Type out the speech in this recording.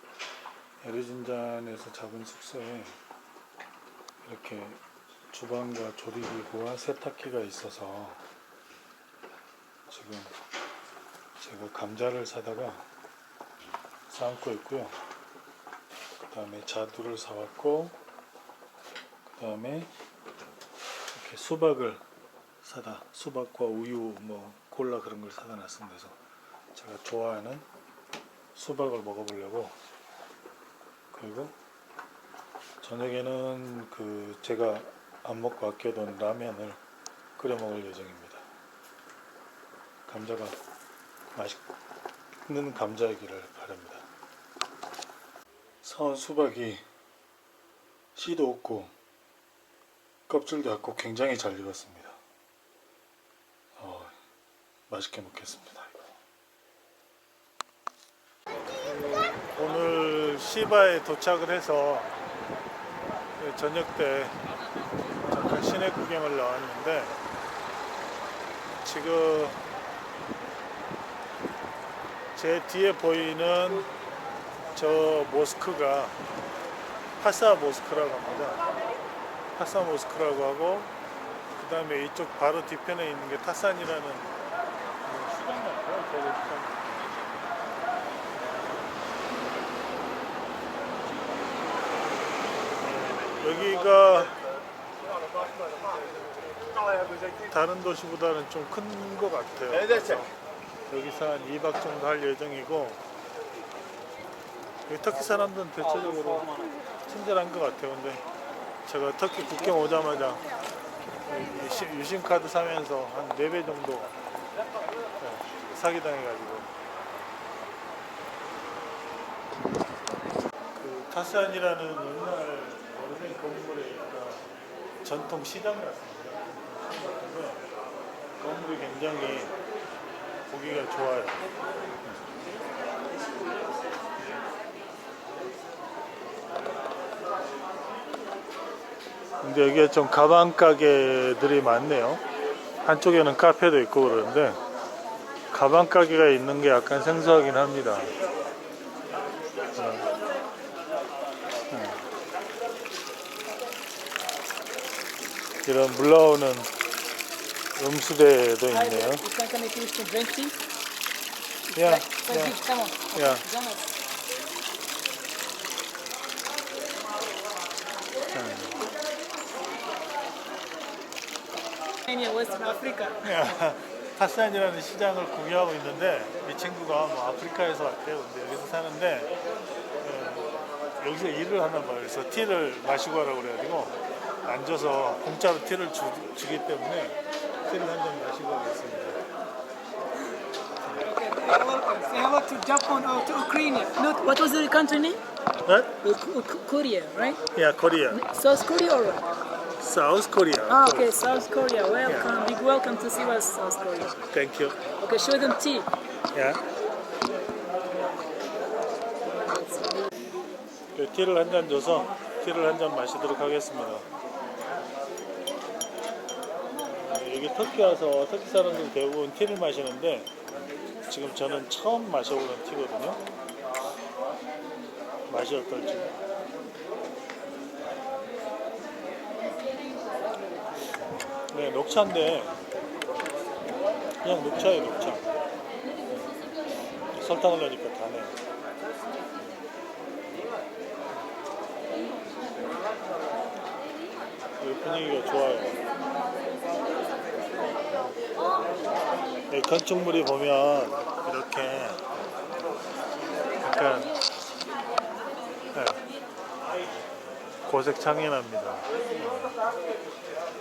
에르진잔에서 잡은 숙소에 이렇게 주방과 조리기구와 세탁기가 있어서 지금 제가 감자를 사다가 삶고 있고요. 그 다음에 자두를 사왔고 그 다음에 이렇게 수박을 사다 수박과 우유 뭐 콜라 그런 걸 사다 놨습니다. 그래서 제가 좋아하는 수박을 먹어보려고 그리고 저녁에는 그 제가 안 먹고 아껴둔 라면을 끓여 먹을 예정입니다. 감자가 맛있는 감자이기를 바랍니다. 사온 수박이 씨도 없고 껍질도 없고 굉장히 잘 익었습니다. 어, 맛있게 먹겠습니다. 오늘 시바에 도착을 해서 저녁 때 잠깐 시내 구경을 나왔는데 지금 제 뒤에 보이는 저 모스크가 파사 모스크라고 합니다. 파사 모스크라고 하고 그 다음에 이쪽 바로 뒤편에 있는 게 타산이라는 뭐 수당 같아요. 저기 수당. 여기가 다른 도시보다는 좀 큰 것 같아요. 그래서 여기서 한 2박 정도 할 예정이고 여기 터키 사람들은 대체적으로 친절한 것 같아요. 근데 제가 터키 국경 오자마자 유심카드 사면서 한 4배 정도 네, 사기당해가지고 그 타산이라는 옛날 건물에 있던 전통 시장 같습니다. 건물이 굉장히 보기가 좋아요. 근데 여기가 좀 가방 가게들이 많네요. 한쪽에는 카페도 있고 그러는데 가방 가게가 있는 게 약간 생소하긴 합니다. 이런 물 나오는 음수대도 Hi 있네요. Kenya, West Africa. 타산이라는 시장을 구경하고 있는데 이 친구가 뭐 아프리카에서 왔대요. 근데 여기서 사는데 어, 여기서 일을 하나 봐요. 그래서 티를 마시고 하라고 그래가지고 앉아서 공짜로 티를 주, 주기 때문에 티를 한 잔 마시고. Okay, you're welcome. Say hello to Japan or to Ukraine. No, what was the country name? 네? Uh, K- K- Korea, right? 야, 코리아. South Korea or what? 사우스 코리아. Ah, okay, South Korea. Welcome. Big welcome to see us, South Korea. 땡큐. Okay, show them tea. 야. 그 티를 한 잔 줘서 티를 한 잔 마시도록 하겠습니다. 아, 여기 터키 와서 터키 사람들 대부분 티를 마시는데 지금 저는 처음 마셔보는 티거든요. 맛이 어떨지. 네, 녹차인데 그냥 녹차예요, 녹차. 설탕을 넣으니까 다네. 이 분위기가 좋아요. 이 건축물이 보면 이렇게 약간 네, 고색 창연합니다.